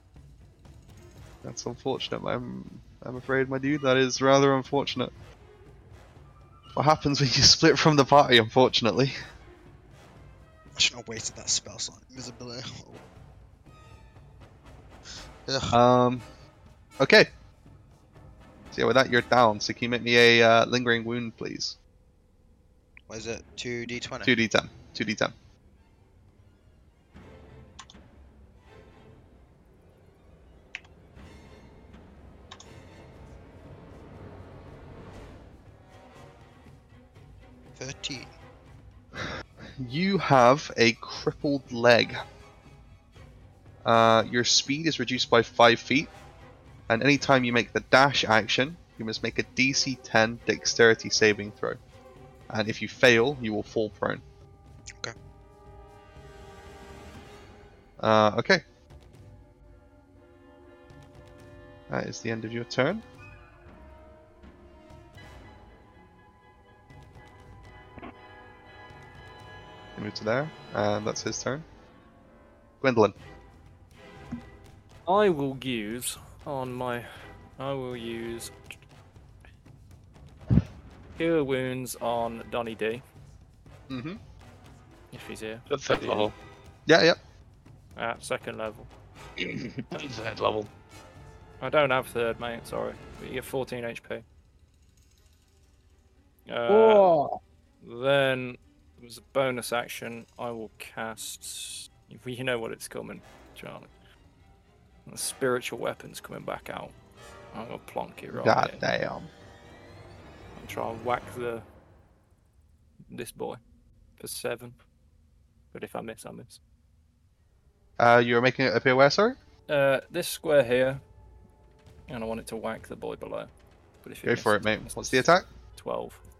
That's unfortunate. I'm, I'm afraid, my dude. That is rather unfortunate. What happens when you split from the party, unfortunately? I shouldn't have wasted that spell slot. Invisibility. Ugh, Um, okay. So yeah, with that, you're down. So can you make me a uh, lingering wound, please? what is it? 2d20? Two d ten. Two d ten. 13. You have a crippled leg. Uh, your speed is reduced by 5 feet, and anytime you make the dash action, you must make a DC 10 dexterity saving throw. And if you fail, you will fall prone. Okay. Uh, okay. That is the end of your turn. You move to there, and that's his turn. Gwendolyn. I will use on my. I will use cure wounds on Donny D Mm-hmm. if he's here At third level. Yeah, yeah. at second level. At third level. I don't have third, mate. Sorry, but you get 14 HP. Uh, oh, then as a bonus action, I will cast. If you know what it's coming, Charlie. The spiritual weapon's coming back out. I'm gonna plonk it right God here. damn. and try and whack the this boy for seven. But if I miss, I miss. Uh, you're making it appear where, sorry? Uh, this square here, and I want it to whack the boy below. But if Go for it, misses, mate. misses. What's the attack? Twelve.